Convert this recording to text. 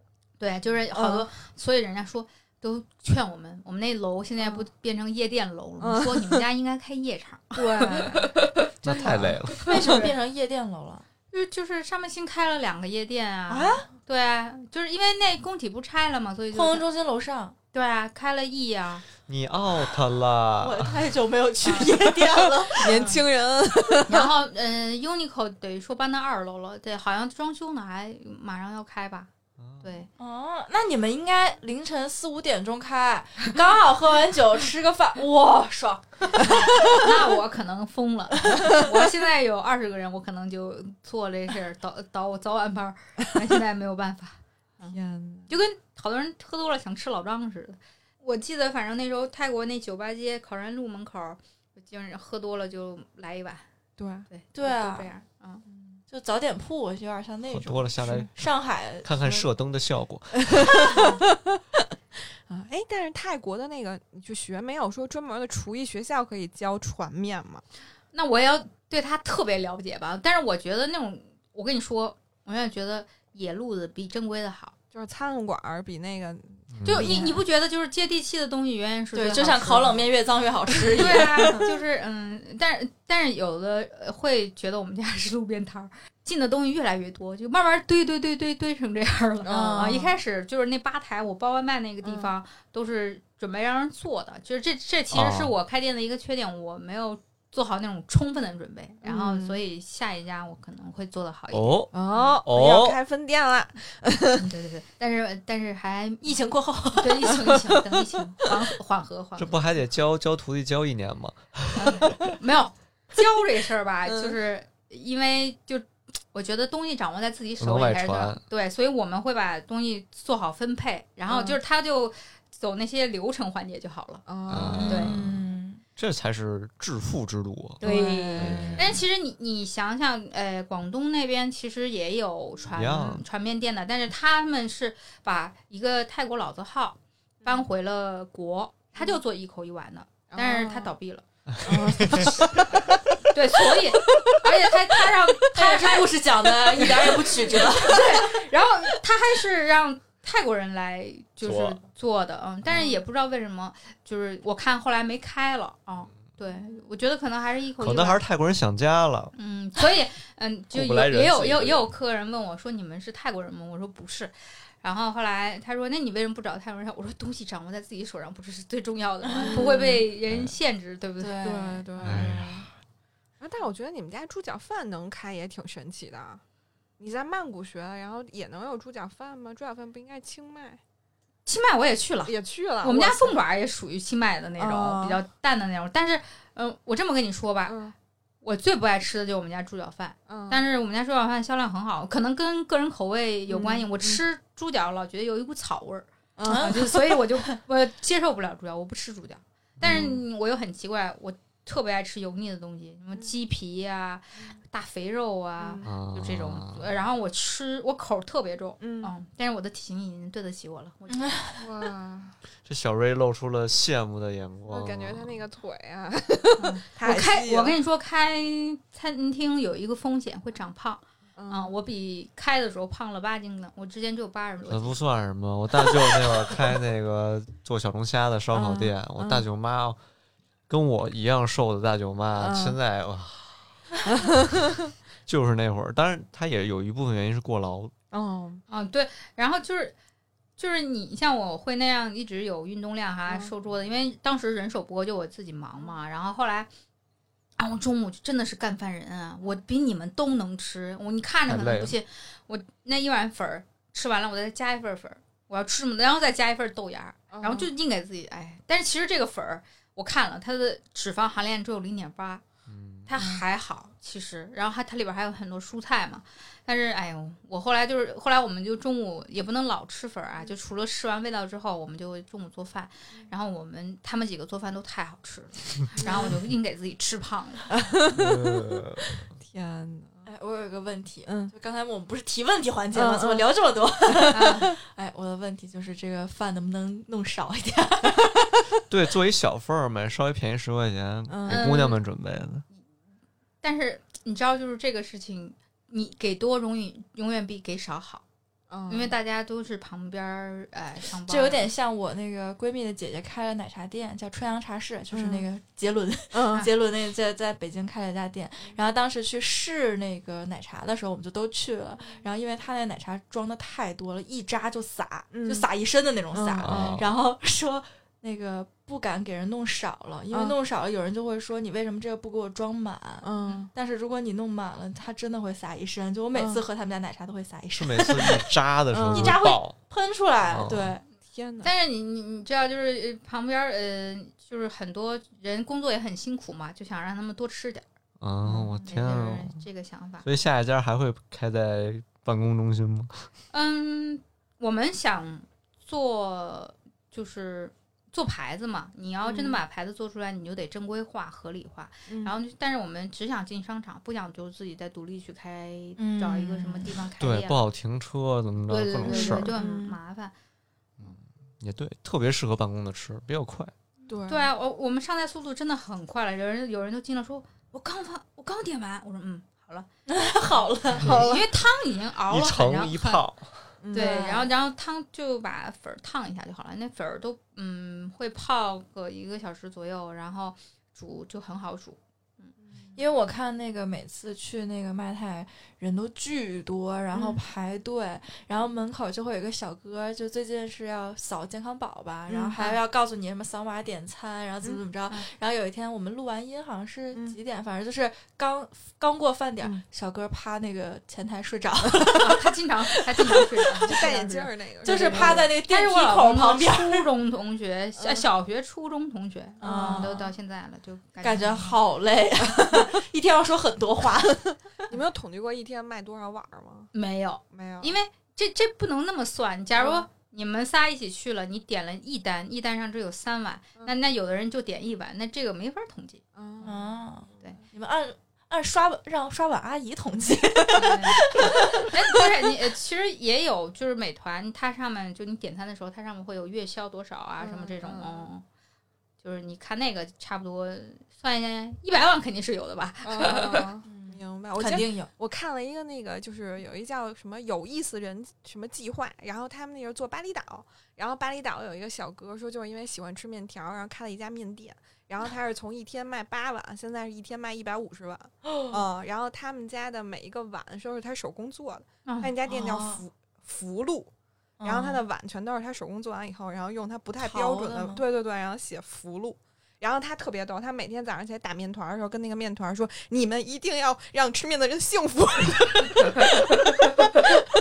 对，就是好嗯多，所以人家说都劝我们，我们那楼现在不嗯变成夜店楼了吗？嗯说你 们家应该开夜场，对，那太累了。为什么变成夜店楼了？就就是上半新开了两个夜店啊啊，对啊，就是因为那工体不拆了嘛，所以空文就中心楼上，对啊，开了 E 啊，你 out 了，太久没有去夜店了。年轻人，然后嗯，Uniqlo 等于说搬到二楼了，对，好像装修呢，还马上要开吧，对，哦，那你们应该凌晨四五点钟开，刚好喝完酒吃个饭，哇，爽！那我可能疯了。 我现在有二十个人，我可能就做这事儿倒倒早晚班儿，但现在没有办法。 天就跟好多人喝多了想吃老张似的。我记得，反正那时候泰国那酒吧街考山路门口儿，就经常喝多了就来一碗，对，对对啊就这样，嗯，就早点铺，我有点像那喝种。多了下来上海看看射灯的效果。啊，哎，但是泰国的那个你去学没有说专门的厨艺学校可以教船面吗？那我要对他特别了解吧。但是我觉得那种，我跟你说，我现在觉得野路子比正规的好。就是餐馆儿比那个就嗯你你不觉得就是接地气的东西远远是对，最就好像吃烤的冷吗面越脏越好 吃一样。对啊，就是嗯，但是但是有的呃会觉得我们家是路边摊儿，进的东西越来越多，就慢慢堆堆堆堆堆成这样了。嗯啊，一开始就是那吧台，我包外卖那个地方、都是准备让人做的，就是这这其实是我开店的一个缺点，我没有做好那种充分的准备，然后嗯所以下一家我可能会做的好一点。哦，哦，哦要开分店了，对对对，但是呃但是还疫情过后，对疫情疫情等疫情缓缓和缓这和，不还得教教徒弟教一年吗？没有教这事儿吧，嗯就是因为就我觉得东西掌握在自己手能里外还是传怎么对，所以我们会把东西做好分配，然后就是他就走那些流程环节就好了。哦，对嗯，这才是致富之路啊！对但其实你你想想，呃，广东那边其实也有一船样船面店的，但是他们是把一个泰国老字号搬回了国，他就做一口一碗的，但哦是他倒闭了。对，所以而且他他让他这故事讲的一点也不曲折，然后他还是让泰国人来就是做做的，嗯，但是也不知道为什么，就是我看后来没开了啊、对，我觉得可能还是一口可一碗能还是泰国人想家了，嗯，所以嗯，就顾不来有人也有所以也有就也有客人问我说你们是泰国人吗？我说不是。然后后来他说：“那你为什么不找泰国人？”我说：“东西掌握在自己手上，不是是最重要的吗，不会嗯被人限制，对不对？”对对。哎呀啊，但我觉得你们家猪脚饭能开也挺神奇的。啊你在曼谷学的，然后也能有猪脚饭吗？猪脚饭不应该清迈清迈我也去了，也去了。我们家哇塞凤爪也属于清迈的那种啊哦比较淡的那种，但是，嗯、我这么跟你说吧，嗯我最不爱吃的就是我们家猪脚饭，嗯，但是我们家猪脚饭销量很好，可能跟个人口味有关系。嗯我吃猪脚老觉得有一股草味儿，嗯啊就所以我就我接受不了猪脚，我不吃猪脚。嗯但是我又很奇怪，我特别爱吃油腻的东西，什嗯么鸡皮呀、大肥肉啊，啊就这种。呃然后我吃，我口儿特别重，嗯嗯，但是我的体型已经对得起我了。我哇，这小瑞露出了羡慕的眼光我啊，感觉他那个腿 啊，嗯太我开，细我了跟你说，开餐厅有一个风险会长胖啊、嗯我比开的时候胖了八斤呢，我之前只有八十多那斤。不算什么。我大舅那会儿开那个做小龙虾的烧烤嗯店，我大嗯舅妈跟我一样瘦的大舅妈，现在哇，就是那会儿。当然，她也有一部分原因是过劳，哦，嗯啊，对，然后就是就是你像我会那样一直有运动量还嗯瘦桌子，因为当时人手不够，就我自己忙嘛。然后后来。啊，我中午就真的是干饭人啊！我比你们都能吃，我你看着可太累能了不信，我那一碗粉儿吃完了，我再加一份粉儿，我要吃什么，然后再加一份豆芽儿，然然后就硬给自己哎。但是其实这个粉儿，我看了它的脂肪含量只有零点八，嗯，它还好其实。然后它它里边还有很多蔬菜嘛，但是哎呦，我后来就是后来我们就中午也不能老吃粉儿啊，就除了吃完味道之后，我们就中午做饭。然后我们他们几个做饭都太好吃了，然后我就硬给自己吃胖了。呃天哪，哎，我有一个问题，嗯就刚才我们不是提问题环节吗？嗯嗯怎么聊这么多？啊哎，我的问题就是这个饭能不能弄少一点？对，做一小份儿呗，稍微便宜十块钱，给嗯姑娘们准备的。但是你知道，就是这个事情，你给多永远永远比给少好，嗯，因为大家都是旁边儿哎上班，这有点像我那个闺蜜的姐姐开了奶茶店，叫春阳茶室，就是那个杰伦，嗯 杰伦那在在北京开了一家店。然后当时去试那个奶茶的时候，我们就都去了。嗯然后因为他那奶茶装的太多了，一扎就洒，嗯就洒一身的那种嗯洒。啊然后 说那个不敢给人弄少了，因为嗯弄少了有人就会说你为什么这个不给我装满？嗯但是如果你弄满了，它真的会洒一身。就我每嗯次喝他们家奶茶都会洒一是身，每次一扎的时候嗯就一扎会爆，喷出来。哦对，天哪，但是你你你知道，就是呃旁边儿呃，就是很多人工作也很辛苦嘛，就想让他们多吃点儿。嗯，我嗯天啊！就是这个想 法。所以下一家还会开在办公中心吗？嗯，我们想做就是做牌子嘛，你要真的嗯把牌子做出来，你就得正规化、合理化。然后就，但是我们只想进商场，不想就自己再独立去开，嗯找一个什么地方开对，店不。好停车，怎么着啊对对各对种对事对，儿就很嗯麻烦。也对，特别适合办公的吃，比较快。嗯对对啊，我我们上菜速度真的很快了，有人有人就进来说，我刚发，我刚点完，我说嗯，好了。 好了，因为汤已经熬一了很长盛一 泡，嗯对，嗯然后然后汤就把粉儿烫一下就好了，那粉儿都嗯会泡个一个小时左右，然后煮就很好煮。 因为我看那个每次去那个麦泰，人都巨多，然后嗯排队，然后门口就会有一个小哥，就最近是要扫健康宝吧，然后嗯还要告诉你什么扫码点餐，然后怎么怎么着。嗯然后有一天我们录完音，好像是嗯几点，反正就是刚刚过饭点儿，嗯小哥趴那个前台睡着，啊他经常他经常睡着，就戴眼镜。儿那个，就是趴在那个他电是梯我老口公旁的边，初中同学，小嗯小学、初中同学，啊嗯，都到现在了，就感觉。好累，啊 一天要说很多话。你们有统计过一天卖多少碗儿吗？没有，没有，因为这这不能那么算。假如嗯你们仨一起去了，你点了一单，一单上只有三碗，那那有的人就点一碗，那这个没法统计。 嗯，啊，对，你们按按刷碗让刷碗阿姨统计，哎，不是你，呃其实也有，就是美团它上面就你点餐的时候，它上面会有月销多少啊，什么这种，嗯嗯嗯，就是你看那个差不多算一下，一百万肯定是有的吧？ 嗯嗯，明白。我今肯天定有。我看了一个那个，就是有一叫什么有意思人什么计划，然后他们那个做巴厘岛，然后巴厘岛有一个小哥说，就是因为喜欢吃面条，然后开了一家面店，然后他是从一天卖八碗，现在是一天卖一百五十 碗，嗯，然后他们家的每一个碗都是他手工做的，他嗯，那家店叫哦福福禄，然后他的嗯碗全都是他手工做完以后，然后用他不太淘标准的的，吗对对对，然后写福禄。然后他特别逗，他每天早上起来打面团儿的时候，跟那个面团儿说：“你们一定要让吃面的人幸福。